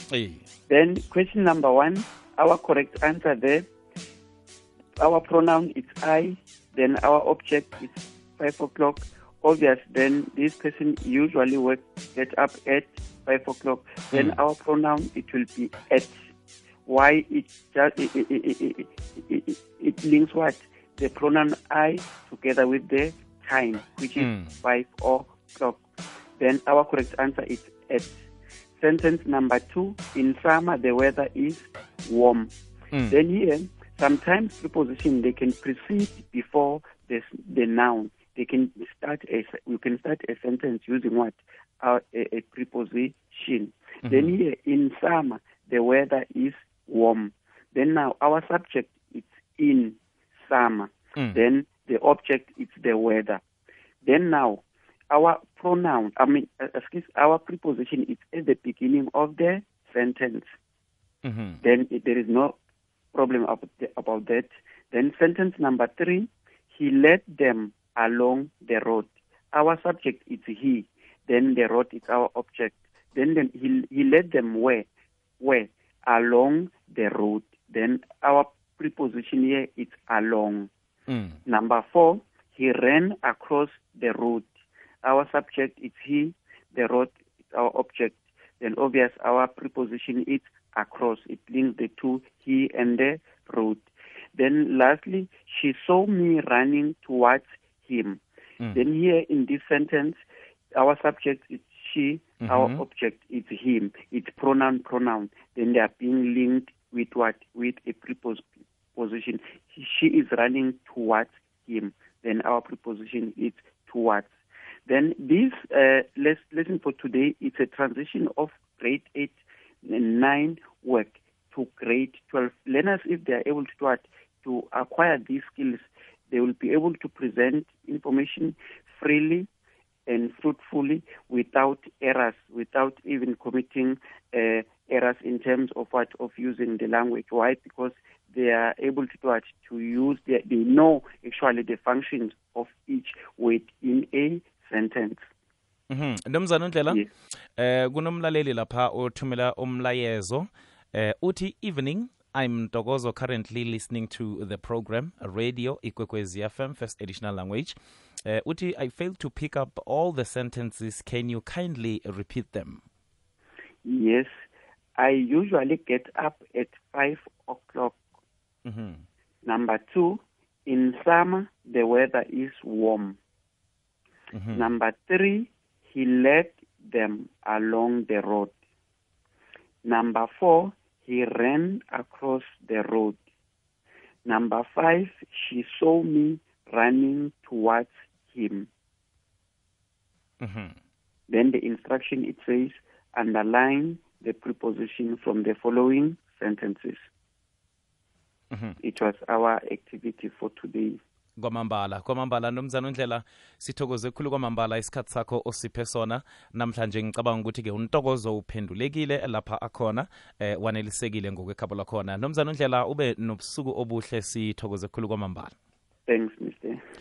Eh, Then, question number one, our correct answer there, our pronoun is I, then our object is 5 o'clock. Obvious, then this person usually work, get up at 5 o'clock. Then our pronoun, it will be at. Why it just it, it, it, it, links what? The pronoun I together with the time, which is Mm. 5 o'clock. Then our correct answer is at. Sentence number two, in summer the weather is warm. Mm. Then here, sometimes preposition they can precede before the, the noun. They can start a we can start a sentence using what uh, a, a preposition. Then here in summer the weather is warm. Then now our subject is in summer. Mm. Then the object is the weather. Then now our pronoun, I mean, uh, excuse, our preposition is at the beginning of the sentence mhm. then it, there is no problem about, the, about that. Then sentence number three, he led them along the road. Our subject is he. Then the road is our object. Then, then he, he led them where? Where? Along the road. Then our preposition here is along. Mm. Number four, he ran across the road. Our subject is he, the road is our object. Then obvious our preposition is across. It links the two, he and the road. Then lastly, she saw me running towards him. Mm. Then here in this sentence, our subject is she, our Mhm. object is him. It's pronoun, pronoun. Then they are being linked with what? With a preposition. She is running towards him. Then our preposition is towards. Then this uh, les- lesson for today is a transition of grade 8 and 9 work to grade 12. Learners, if they are able to, what, to acquire these skills, they will be able to present information freely and fruitfully without errors, without even committing uh, errors in terms of what of using the language. Why? Because they are able to it, to use, they, they know actually the functions of each word in a sentence. Mhm. Nomzana Ndlela eh kunomlaleli lapha othumela umlayezo eh uthi evening I'm Ntokozo currently listening to the program Radio Ikwekwezi FM first additional language. Uh, uti I failed to pick up all the sentences. Can you kindly repeat them? Yes, I usually get up at 5 o'clock. Mhm. Number two, in summer, the weather is warm. Mhm. Number three, he led them along the road. Number four, he ran across the road. Number five, she saw me running towards him. Mhm. Then the instruction it says underline the preposition from the following sentences. Mhm. It was our activity for today. Kwamambala. Kwamambala nomzana undlela sithokoze khulu kwamambala isikhathi sakho osiphe sona. Namhlanje ngicabanga ukuthi-ke untokozo uphendulekile lapha akhona eh wanelisekile ngokwekhabo lakhona. Nomzana undlela ube nobusuku obuhle sithokoze khulu kwamambala. Thanks, Mr.